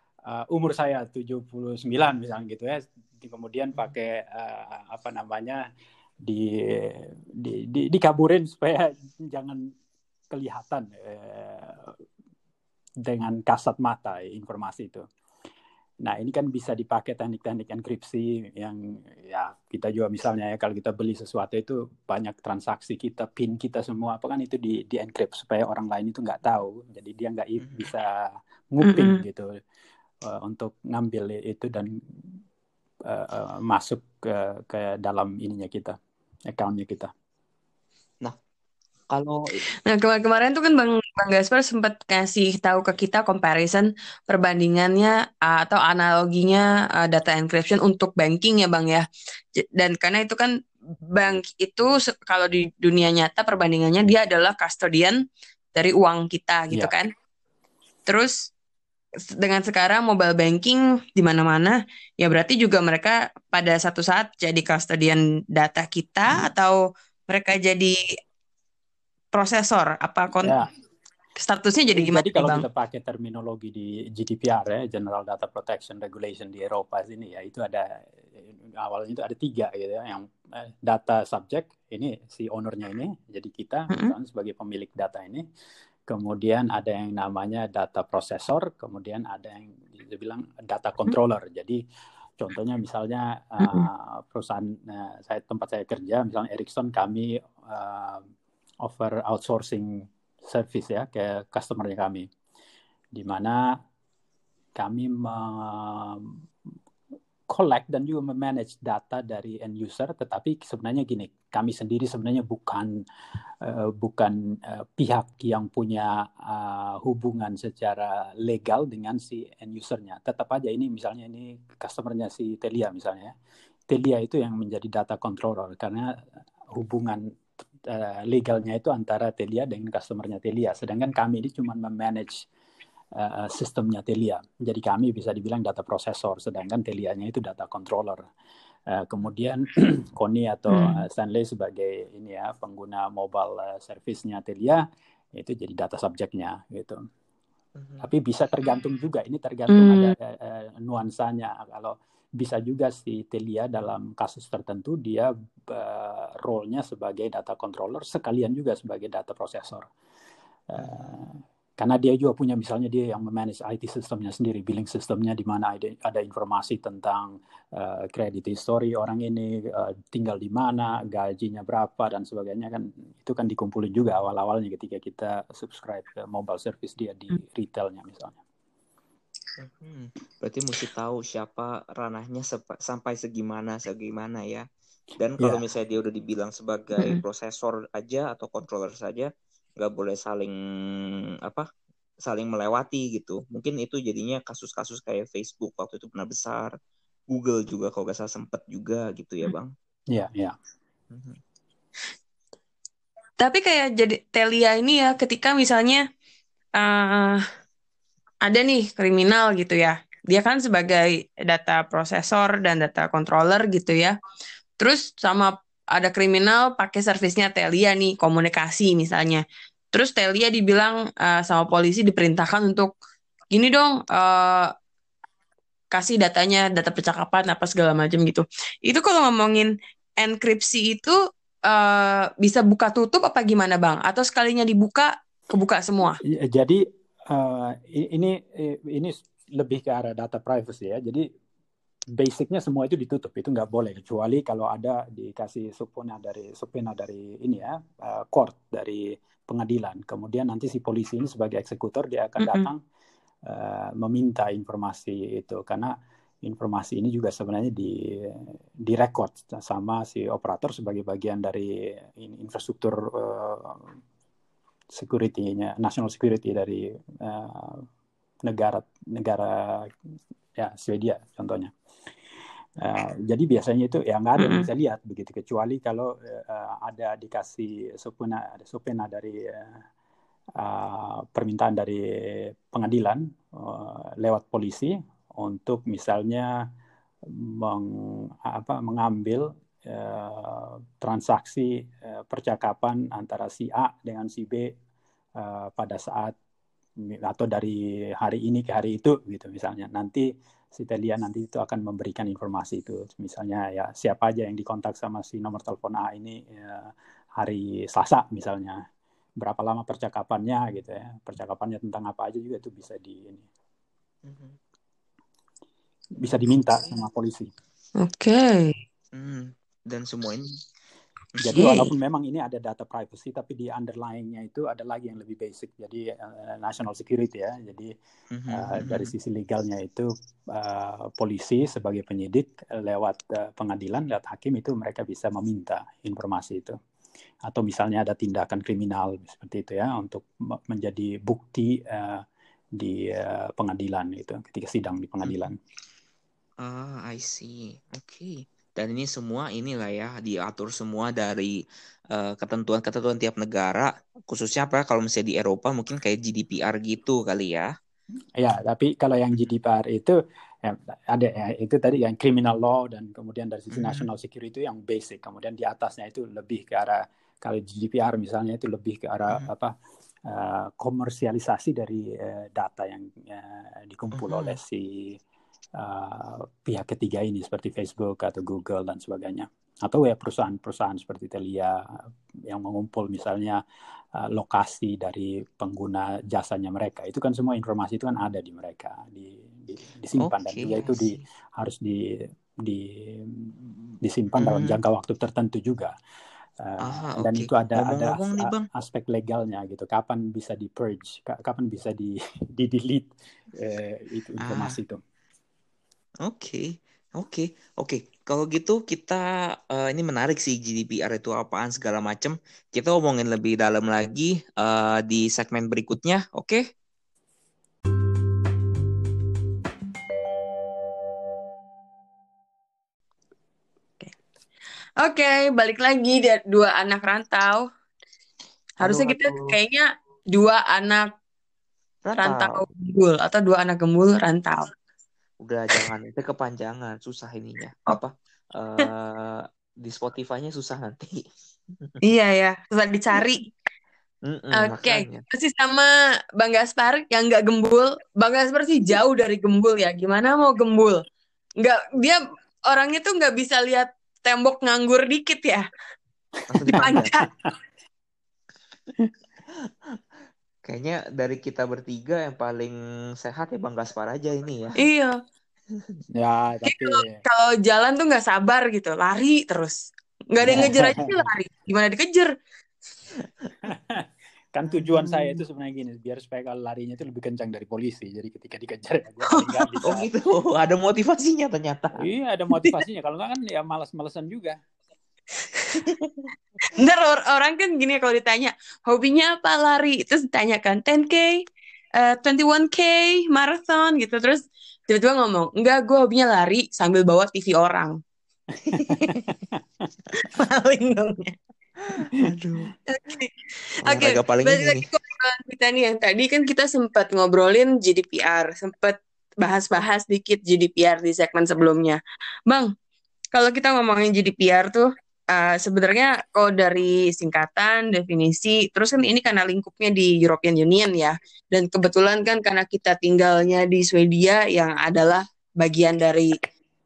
eh, umur saya 79 misalnya gitu ya. Di- Kemudian pakai eh, apa namanya di, di, di dikaburin supaya jangan kelihatan eh, dengan kasat mata informasi itu. Nah ini kan bisa dipakai teknik-teknik enkripsi yang ya kita juga misalnya ya kalau kita beli sesuatu itu banyak transaksi kita, pin kita semua apa kan itu di di encrypt supaya orang lain itu nggak tahu, jadi dia nggak bisa nguping Mm-mm. gitu eh, untuk ngambil itu dan eh, eh, masuk ke ke dalam ininya kita, accountnya kita. Kalau Nah, kemar- kemarin tuh kan Bang Bang Gaspar sempat kasih tahu ke kita comparison perbandingannya uh, atau analoginya uh, data encryption untuk banking ya Bang ya. Dan karena itu kan bank itu kalau di dunia nyata perbandingannya dia adalah custodian dari uang kita gitu Iya. kan. Terus dengan sekarang mobile banking di mana-mana ya berarti juga mereka pada satu saat jadi custodian data kita atau mereka jadi prosesor apa kon Ya, statusnya jadi gimana Jadi kalau bang? kita pakai terminologi di GDPR ya, General Data Protection Regulation di Eropa sini ya, itu ada awalnya itu ada tiga gitu ya, yang eh, data subject ini si ownernya ini, jadi kita misalnya sebagai pemilik data ini, kemudian ada yang namanya data processor, kemudian ada yang dia bilang data controller. Jadi contohnya misalnya eh, perusahaan eh, saya tempat saya kerja, misalnya Ericsson, kami eh, offer outsourcing service ya ke customernya kami, di mana kami collect dan juga memanage data dari end user tetapi sebenarnya gini kami sendiri sebenarnya bukan uh, bukan uh, pihak yang punya uh, hubungan secara legal dengan si end usernya. Tetap aja ini misalnya ini customernya si Telia misalnya Telia itu yang menjadi data controller karena hubungan uh, legalnya itu antara Telia dengan customernya Telia sedangkan kami ini cuma memanage uh, sistemnya Telia. Jadi kami bisa dibilang data processor, sedangkan Telianya itu data controller. Uh, kemudian Koni atau hmm. Stanley sebagai ini ya pengguna mobile uh, service-nya Telia itu jadi data subjeknya gitu. Hmm. Tapi bisa tergantung juga ini tergantung hmm. ada uh, nuansanya kalau bisa juga si Telia dalam kasus tertentu dia uh, role-nya sebagai data controller sekalian juga sebagai data processor. Uh, karena dia juga punya misalnya dia yang memanage IT sistemnya sendiri, billing sistemnya di mana ada, ada informasi tentang uh, credit history orang ini uh, tinggal di mana, gajinya berapa dan sebagainya kan itu kan dikumpulin juga awal-awalnya ketika kita subscribe ke mobile service dia di hmm. retailnya misalnya. Hmm, berarti mesti tahu siapa ranahnya sampai segimana segimana ya. Dan kalau yeah. misalnya dia udah dibilang sebagai hmm. prosesor aja atau controller saja, nggak boleh saling apa saling melewati gitu mungkin itu jadinya kasus-kasus kayak Facebook waktu itu pernah besar Google juga kalau nggak salah sempet juga gitu ya bang iya iya mhm. tapi kayak jadi Telia ini ya ketika misalnya uh, ada nih kriminal gitu ya. Dia kan sebagai data processor dan data controller gitu ya. Terus sama ada kriminal pakai servisnya Telia nih komunikasi misalnya. Terus Telia dibilang uh, sama polisi diperintahkan untuk gini dong uh, kasih datanya data percakapan apa segala macam gitu. Itu kalau ngomongin enkripsi itu uh, bisa buka tutup apa gimana bang? Atau sekalinya dibuka kebuka semua? Jadi uh, ini ini lebih ke arah data privacy ya. Jadi basicnya semua itu ditutup. Itu nggak boleh kecuali kalau ada dikasih subpoena dari subpoena dari ini ya uh, court dari pengadilan. Kemudian nanti si polisi ini sebagai eksekutor dia akan datang mm -hmm. uh, meminta informasi itu. Karena informasi ini juga sebenarnya di di record sama si operator sebagai bagian dari infrastruktur uh, security-nya national security dari uh, negara negara ya Swedia contohnya. Uh, jadi biasanya itu ya nggak ada yang bisa lihat begitu kecuali kalau uh, ada dikasih subpoena ada subpoena dari uh, uh, permintaan dari pengadilan uh, lewat polisi untuk misalnya meng, apa, mengambil uh, transaksi uh, percakapan antara si A dengan si B uh, pada saat atau dari hari ini ke hari itu gitu misalnya nanti si Telia nanti itu akan memberikan informasi itu misalnya ya siapa aja yang dikontak sama si nomor telepon A ini ya, hari Selasa misalnya berapa lama percakapannya gitu ya percakapannya tentang apa aja juga itu bisa di ini mm-hmm. bisa diminta sama polisi oke okay. mm. Dan semua ini jadi walaupun memang ini ada data privacy, tapi di underlyingnya itu ada lagi yang lebih basic. Jadi uh, national security ya. Jadi uh, dari sisi legalnya itu uh, polisi sebagai penyidik lewat uh, pengadilan, lewat hakim itu mereka bisa meminta informasi itu. Atau misalnya ada tindakan kriminal seperti itu ya untuk menjadi bukti uh, di uh, pengadilan itu ketika sidang di pengadilan. Ah, I see. Oke. Okay dan ini semua inilah ya diatur semua dari ketentuan ketentuan-ketentuan tiap negara khususnya apa kalau misalnya di Eropa mungkin kayak GDPR gitu kali ya ya tapi kalau yang GDPR itu ya, ada ya itu tadi yang criminal law dan kemudian dari sisi hmm. national security itu yang basic kemudian di atasnya itu lebih ke arah kalau GDPR misalnya itu lebih ke arah hmm. apa uh, komersialisasi dari uh, data yang uh, dikumpul hmm. oleh si uh, pihak ketiga ini seperti Facebook atau Google dan sebagainya atau ya perusahaan-perusahaan seperti Telia yang mengumpul misalnya uh, lokasi dari pengguna jasanya mereka itu kan semua informasi itu kan ada di mereka di, di disimpan okay. dan juga itu di harus di di disimpan hmm. dalam jangka waktu tertentu juga Uh, Aha, dan oke. itu ada ada Ngomong-ngomong nih, as- Bang. aspek legalnya gitu. Kapan bisa di purge, ka- kapan bisa di di delete eh, itu Ah, informasi itu. Oke. Oke, oke. Kalau gitu kita eh, ini menarik sih GDPR itu apaan segala macam. Kita omongin lebih dalam lagi eh, di segmen berikutnya, oke? Oke, balik lagi di dua anak rantau. Aduh, Harusnya kita aduh. kayaknya dua anak rantau Rantau. gembul atau dua anak gembul rantau. Udah jangan itu kepanjangan, susah ininya. Apa? eh di Spotify-nya susah nanti. iya ya, susah dicari. Oke, makanya. masih sama Bang Gaspar yang nggak gembul. Bang Gaspar sih jauh dari gembul ya. Gimana mau gembul? Nggak, dia orangnya tuh nggak bisa lihat tembok nganggur dikit ya. Dipanjat. Kayaknya dari kita bertiga yang paling sehat ya Bang Gaspar aja ini ya. Iya. Ya, tapi kalau kalau jalan tuh nggak sabar gitu, lari terus. Nggak ada yang ngejar aja dia lari. Gimana dikejar? kan tujuan saya Aduh. itu sebenarnya gini, biar supaya kalau larinya itu lebih kencang dari polisi. Jadi ketika dikejar ya gue. Oh gitu, ada motivasinya ternyata. Iya, ada motivasinya. Kalau nggak kan ya malas-malesan juga. Ntar or- orang kan gini kalau ditanya, hobinya apa lari? Terus ditanyakan 10K, eh, 21K, marathon gitu. Terus tiba-tiba ngomong, enggak gue hobinya lari sambil bawa TV orang. Paling dong ya. Aduh, Oke, balik lagi ke obrolan kita nih yang tadi kan kita sempat ngobrolin GDPR, sempat bahas-bahas dikit GDPR di segmen sebelumnya. Bang, kalau kita ngomongin GDPR tuh eh, sebenarnya kalau dari singkatan, definisi, terus kan ini karena lingkupnya di European Union ya, dan kebetulan kan karena kita tinggalnya di Swedia yang adalah bagian dari